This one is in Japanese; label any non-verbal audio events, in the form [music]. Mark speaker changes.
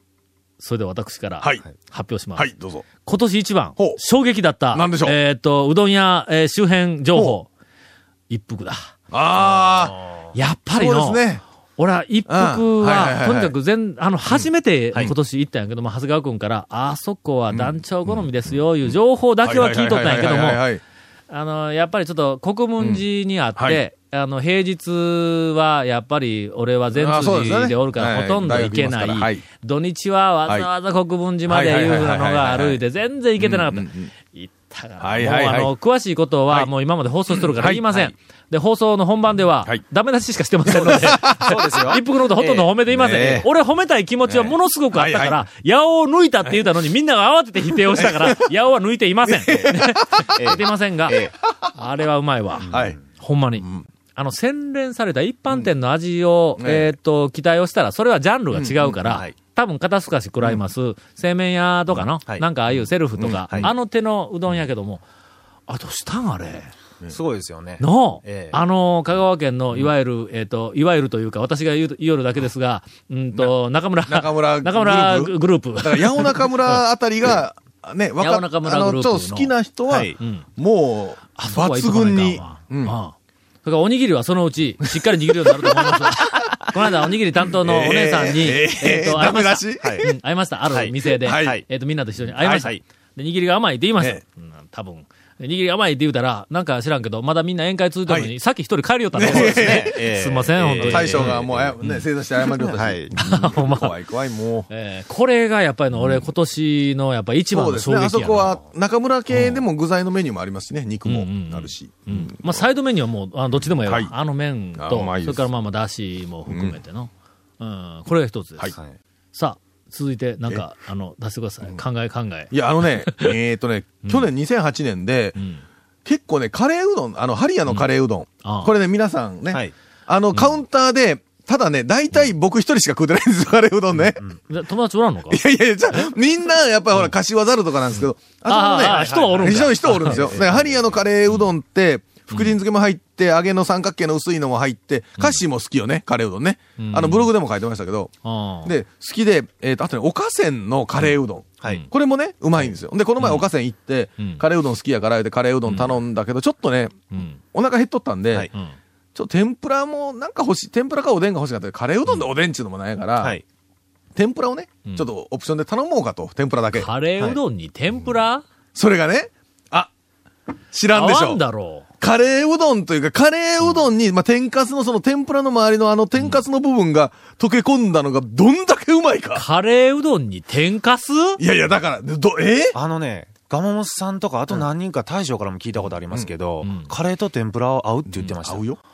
Speaker 1: それでは私から
Speaker 2: はい
Speaker 1: 発表します。
Speaker 2: はい、どうぞ。
Speaker 1: 今年一番
Speaker 2: ほう
Speaker 1: 衝撃だった、
Speaker 2: なんでしょう
Speaker 1: えーっと、うどん屋、えー周辺情報、一服だ。
Speaker 2: あ
Speaker 1: やっぱ
Speaker 2: あ、
Speaker 1: り
Speaker 2: そ
Speaker 1: の、
Speaker 2: うですね。
Speaker 1: 俺は一服
Speaker 2: うんはいはいはい
Speaker 1: は
Speaker 2: は、い
Speaker 1: とにかく全、あの、初めて今年行ったんやけども、長谷川くんから、あそこは団長好みですよ、いう情報だけは聞いとったんやけども
Speaker 2: はいはいはいはい、はいはい
Speaker 1: あの、やっぱりちょっと国分寺にあって、
Speaker 2: うんはい
Speaker 1: あの、平日はやっぱり俺は全
Speaker 2: あ
Speaker 1: 通
Speaker 2: そうです
Speaker 1: 寺
Speaker 2: ね
Speaker 1: でおるから
Speaker 2: はい
Speaker 1: ほとんど行けない。
Speaker 2: 大学いますからはい
Speaker 1: 土日はわざわざ国分寺までいうふうなのが歩いて全然行けてなかった。行っだから
Speaker 2: はいはいはい
Speaker 1: もうあの、詳しいことはもう今まで放送しとるから言いません。で、放送の本番では、
Speaker 2: はい
Speaker 1: ダメ出ししかしてませんの
Speaker 2: [laughs]
Speaker 1: で、
Speaker 3: そうですよ。
Speaker 1: 一服のことほとんど褒めていません。
Speaker 2: ねえ
Speaker 1: 俺褒めたい気持ちはものすごくあったか
Speaker 2: はいは
Speaker 1: ら、矢を抜いたって言ったのにみんなが慌てて否定をした
Speaker 2: [laughs]
Speaker 1: から、矢は抜いていません。
Speaker 3: え
Speaker 1: 抜いていませんが
Speaker 3: ええ、
Speaker 1: あれはうまいわ。
Speaker 2: はい。
Speaker 1: ほんまに。あの、洗練された一般店の味を、えーっと、期待をしたら、それはジャンルが違うか
Speaker 3: うんうん
Speaker 1: ら
Speaker 3: はい、
Speaker 1: 多分肩すかし食らいます。製麺屋とかの
Speaker 3: は、い
Speaker 1: なんかああいうセルフとか、
Speaker 3: うんはい
Speaker 1: あの手のうどんやけども、あ、どうしたんあれ。
Speaker 3: えすごいですよね。
Speaker 1: の、
Speaker 3: ええ
Speaker 1: あの、香川県の、いわゆる、えっ、と、いわゆるというか、私が言う言うるだけですが、うんと、中村、
Speaker 2: 中村
Speaker 1: 中村
Speaker 2: グループ
Speaker 1: グループ。
Speaker 2: だから、八尾
Speaker 1: [laughs]
Speaker 2: 中村あたりが、ね、わ
Speaker 1: 八
Speaker 2: か
Speaker 1: 尾中村
Speaker 2: あ
Speaker 1: グルー
Speaker 2: の、
Speaker 1: プの
Speaker 2: 超好きな人は
Speaker 3: はい、
Speaker 1: ん
Speaker 2: もう、
Speaker 1: あそこは行
Speaker 2: 抜
Speaker 1: っとかな
Speaker 2: 群
Speaker 1: いかん
Speaker 2: に
Speaker 1: わ、
Speaker 2: うん
Speaker 1: ああそれからおにぎりはそのうち、しっかり握るようになると思いますわこの間、おにぎり担当のお姉さんに、
Speaker 2: え
Speaker 1: え
Speaker 2: え
Speaker 1: っ、と、会いました。
Speaker 2: ダメ出し
Speaker 1: うん会いました。ある店で、
Speaker 2: はい
Speaker 3: はい
Speaker 1: えっ、と、みんなと一緒に会いました。
Speaker 3: はい
Speaker 1: で、握りが甘いって言いました。
Speaker 2: え
Speaker 1: うん、多分。で握りが甘いって言うたら、なんか知らんけど、まだみんな宴会続いてるのに、さっき一人帰るよったんです
Speaker 2: そうです [laughs]
Speaker 1: ね。
Speaker 3: ええ
Speaker 1: すいません、本当に。
Speaker 2: 大将がもうあや、ね、正座して謝りようとして。
Speaker 3: はい
Speaker 1: [laughs] ほんま
Speaker 2: 怖い怖い、もう。
Speaker 1: えーこれがやっぱりの、俺、今年のやっぱ一番
Speaker 2: そ
Speaker 1: の
Speaker 2: うです
Speaker 1: 衝撃や
Speaker 2: ね。
Speaker 1: な
Speaker 2: あそこは、中村系でも具材のメニューもありますしね。肉もあるし。
Speaker 1: うんまあ、サイドメニューはもう、あどっちでもええわ、
Speaker 2: はい
Speaker 1: あの麺
Speaker 2: あ
Speaker 1: と、
Speaker 2: うまいです
Speaker 1: それからまあまあ、だしも含めての、うんこれが一つです。
Speaker 3: はい
Speaker 1: さあ、続いて、なんか、あの、出してください。考え考え。
Speaker 2: いや、あ
Speaker 1: [laughs]
Speaker 2: のね、えっとね、去年2008年で、結構ね、カレーうどん、あの、ハリアのカレーうどん
Speaker 1: ああ。
Speaker 2: これね、皆さん
Speaker 3: は
Speaker 2: ね
Speaker 3: い、
Speaker 2: あの、カウンターで、ただね、大体僕一人しか食うてないんですよ、カレーうどんね。
Speaker 1: で友達おらんのか
Speaker 2: いやいやいや、じゃあみんな、やっぱりほら、柏ざるとかなんですけど、
Speaker 1: あ
Speaker 2: あそこ
Speaker 1: あああ
Speaker 2: ね、
Speaker 1: 人はおるんだ
Speaker 2: 非常に人はおるんですよ。だからハリアのカレーうどんって、福神漬けも入って、揚げの三角形の薄いのも入って、カッシーも好きよね、カレーうどんね。あの、ブログでも書いてましたけど、
Speaker 1: あ
Speaker 2: で、好きで、えっと、あとね、おかせんのカレーうどん。
Speaker 3: はい。
Speaker 2: これもね、うまいんですよ。で、この前おかせん行って
Speaker 1: うん、
Speaker 2: カレーうどん好きやから、言うてカレーうどん頼んだけど、ちょっとね、
Speaker 1: うん。
Speaker 2: お腹減っとったんで、
Speaker 3: はい
Speaker 1: うん。
Speaker 2: ちょっと天ぷらもなんか欲しい、天ぷらかおでんが欲しかったけどカレーうどんでおでんっちゅうのもないから、
Speaker 3: はい。
Speaker 2: 天ぷらをね、
Speaker 1: うん
Speaker 2: ちょっとオプションで頼もうかと、天ぷらだけ。
Speaker 1: カレーうどんに天ぷら、
Speaker 2: それがね、あ、知ら
Speaker 1: 合
Speaker 2: んでし
Speaker 1: わ
Speaker 2: ょ
Speaker 1: ん。だろう。
Speaker 2: カレーうどんというか、カレーうどんに、まあ、天かすのその天ぷらの周りのあの天かすの部分が溶け込んだのがどんだけうまいか。
Speaker 1: カレーうどんに天かす
Speaker 2: いやいや、だから、ど、え
Speaker 3: あのね、ガモモスさんとか、あと何人か大将からも聞いたことありますけど、
Speaker 1: うんうん
Speaker 3: カレーと天ぷらは合うって言ってました。
Speaker 2: 合うよ。